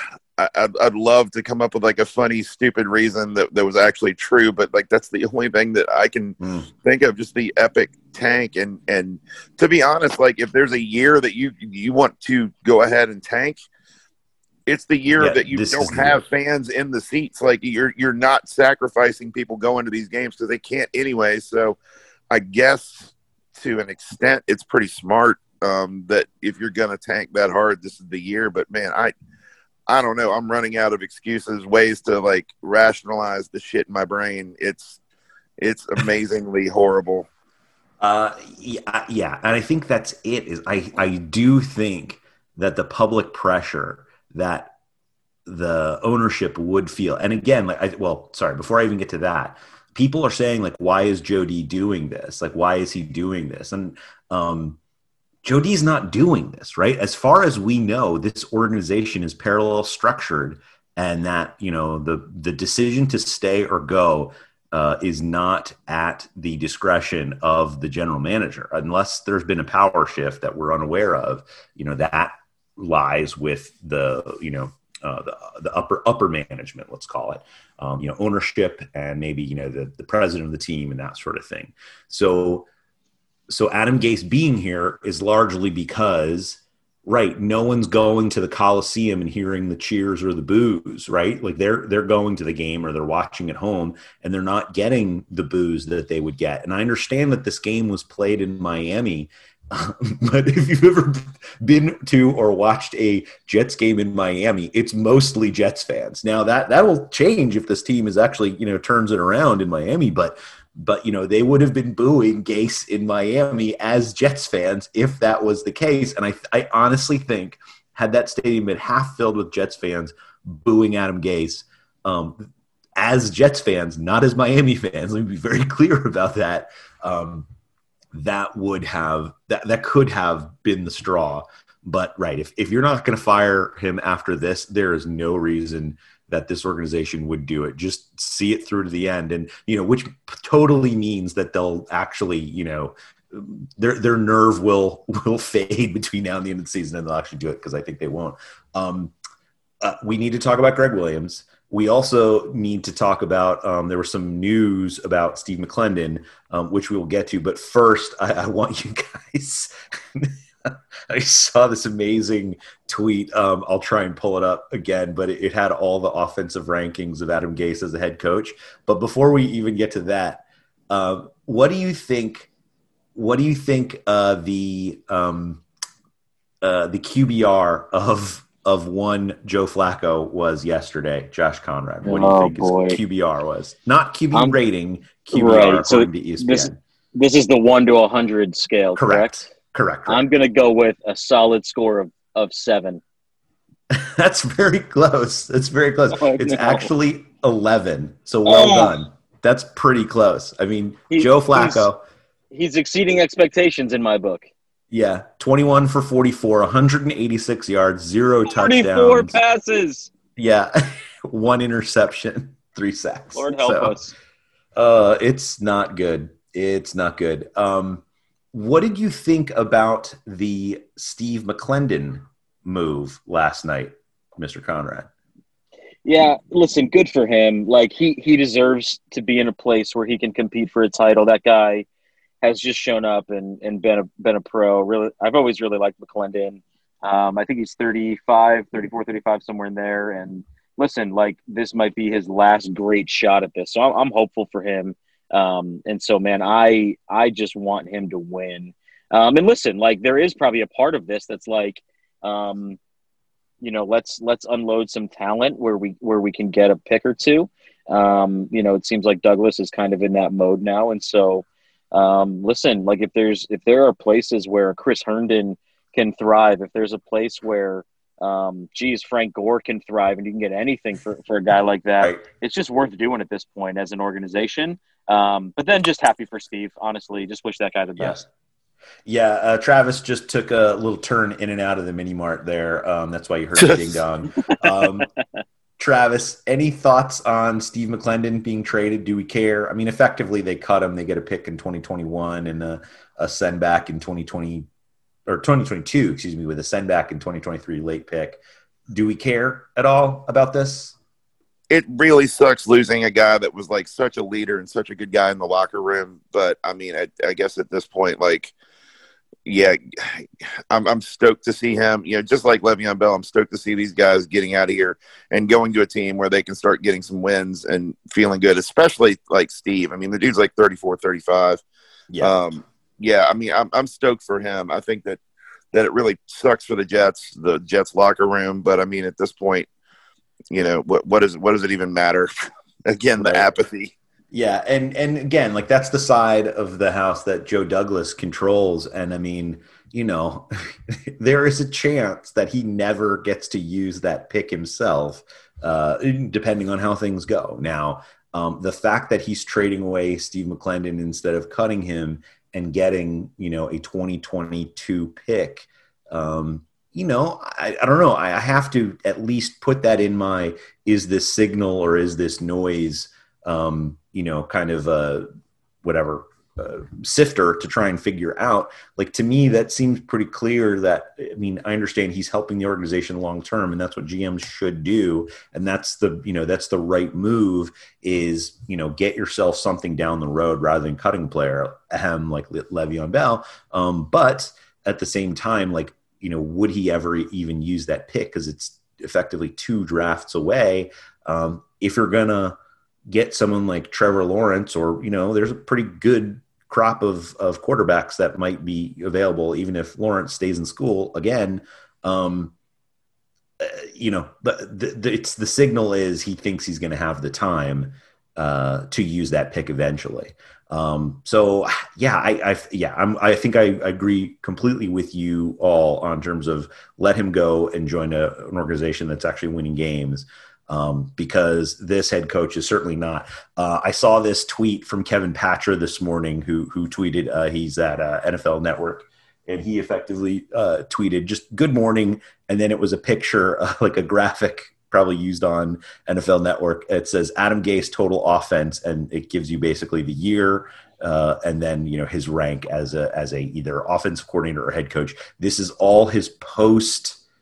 I, I'd, I'd love to come up with like a funny, stupid reason that that was actually true, but like that's the only thing that I can think of. Just the epic tank, and and to be honest, like if there's a year that you you want to go ahead and tank. It's the year Yeah, that you don't have fans in the seats. Like you're you're not sacrificing people going to these games because they can't anyway. So I guess to an extent it's pretty smart um, that if you're gonna tank that hard, this is the year. But man, I I don't know. I'm running out of excuses, ways to like rationalize the shit in my brain. It's it's amazingly horrible. Uh, yeah, yeah, and I think that's it. Is I I do think that the public pressure that the ownership would feel, and again, like I well, sorry, before I even get to that, people are saying like, why is Joe D doing this? Like, why is he doing this? And um, Joe D's not doing this, right? As far as we know, this organization is parallel structured, and that you know the the decision to stay or go uh, is not at the discretion of the general manager, unless there's been a power shift that we're unaware of. You know that lies with the you know uh, the, the upper upper management, let's call it, um, you know, ownership and maybe you know the the president of the team and that sort of thing. So so Adam Gase being here is largely because right no one's going to the coliseum and hearing the cheers or the boos right like they're they're going to the game or they're watching at home and they're not getting the boos that they would get and i understand that this game was played in miami but if you've ever been to or watched a Jets game in Miami, it's mostly Jets fans. Now that that will change if this team is actually you know turns it around in Miami, but but you know they would have been booing Gase in Miami as Jets fans if that was the case. And I I honestly think had that stadium been half filled with Jets fans booing Adam Gase. Um, as Jets fans, not as Miami fans. Let me be very clear about that. Um, that would have that that could have been the straw. But right, if if you're not going to fire him after this, there is no reason that this organization would do it. Just see it through to the end, and you know, which totally means that they'll actually, you know, their their nerve will will fade between now and the end of the season, and they'll actually do it because I think they won't. Um, uh, we need to talk about Gregg Williams. We also need to talk about. Um, there was some news about Steve McLendon, um, which we will get to. But first, I, I want you guys. I saw this amazing tweet. Um, I'll try and pull it up again, but it, it had all the offensive rankings of Adam Gase as the head coach. But before we even get to that, uh, what do you think? What do you think uh, the um, uh, the QBR of of one Joe Flacco was yesterday, Josh Conrad. What do you Oh, think boy. his QBR was? Not QB I'm- rating, QBR Right. So according to ESPN. this this is the one to a hundred scale, correct? Correct. Correct. I'm gonna go with a solid score of, of seven. That's very close. That's very close. Oh, it's no. actually 11. So well Oh. done. That's pretty close. I mean, He- Joe Flacco, He's exceeding expectations in my book. yeah, 21 for 44, 186 yards, zero Forty-four touchdowns. passes. Yeah, one interception, three sacks. Lord help So, us. Uh, it's not good. It's not good. Um, what did you think about the Steve McLendon move last night, Mr. Conrad? Yeah, listen, good for him. Like he he deserves to be in a place where he can compete for a title. That guy has just shown up and, and been a been a pro. Really I've always really liked McLendon. Um, I think he's 35, 34, 35 somewhere in there and listen, like this might be his last great shot at this. So I'm, I'm hopeful for him. Um, and so, man, I I just want him to win. Um, and listen, like there is probably a part of this that's like, um, you know, let's let's unload some talent where we where we can get a pick or two. Um, you know, it seems like Douglas is kind of in that mode now, and so um, listen, like if there's if there are places where Chris Herndon can thrive, if there's a place where um, geez, Frank Gore can thrive and you can get anything for, for a guy like that. Right. It's just worth doing at this point as an organization. Um, but then just happy for Steve, honestly. Just wish that guy the best. Yeah, uh, Travis just took a little turn in and out of the mini mart there. Um, that's why you heard the ding dong. Um, Travis, any thoughts on Steve McLendon being traded? Do we care? I mean, effectively, they cut him. They get a pick in 2021 and a, a send back in 2020 or 2022, excuse me, with a send back in 2023 late pick. Do we care at all about this? It really sucks losing a guy that was like such a leader and such a good guy in the locker room. But I mean, I, I guess at this point, like, yeah, I'm, I'm stoked to see him. You know, just like Le'Veon Bell, I'm stoked to see these guys getting out of here and going to a team where they can start getting some wins and feeling good, especially like Steve. I mean, the dude's like 34, 35. Yeah. Um, yeah, I mean, I'm I'm stoked for him. I think that that it really sucks for the Jets, the Jets locker room. But I mean, at this point, you know, what what does what does it even matter? again, the right. apathy. Yeah, and and again, like that's the side of the house that Joe Douglas controls, and I mean, you know, there is a chance that he never gets to use that pick himself, uh, depending on how things go. Now, um, the fact that he's trading away Steve McLendon instead of cutting him and getting you know a 2022 pick um, you know I, I don't know. I, I have to at least put that in my is this signal or is this noise um, you know kind of uh, whatever sifter to try and figure out. Like to me, that seems pretty clear. That I mean, I understand he's helping the organization long term, and that's what GMs should do. And that's the you know that's the right move. Is you know get yourself something down the road rather than cutting a player ahem like Le- Le'Veon Bell. Um, but at the same time, like you know, would he ever even use that pick because it's effectively two drafts away? Um, if you're gonna get someone like Trevor Lawrence, or you know, there's a pretty good crop of of quarterbacks that might be available, even if Lawrence stays in school again. Um, uh, you know, the, the, it's the signal is he thinks he's going to have the time uh, to use that pick eventually. Um, so yeah, I, I yeah, I'm, I think I, I, agree completely with you all on terms of let him go and join a, an organization that's actually winning games um, because this head coach is certainly not. Uh, I saw this tweet from Kevin Patra this morning, who who tweeted uh, he's at uh, NFL Network, and he effectively uh, tweeted just "Good morning," and then it was a picture, like a graphic, probably used on NFL Network. It says Adam Gase total offense, and it gives you basically the year. Uh, and then you know his rank as a as a either offensive coordinator or head coach. This is all his post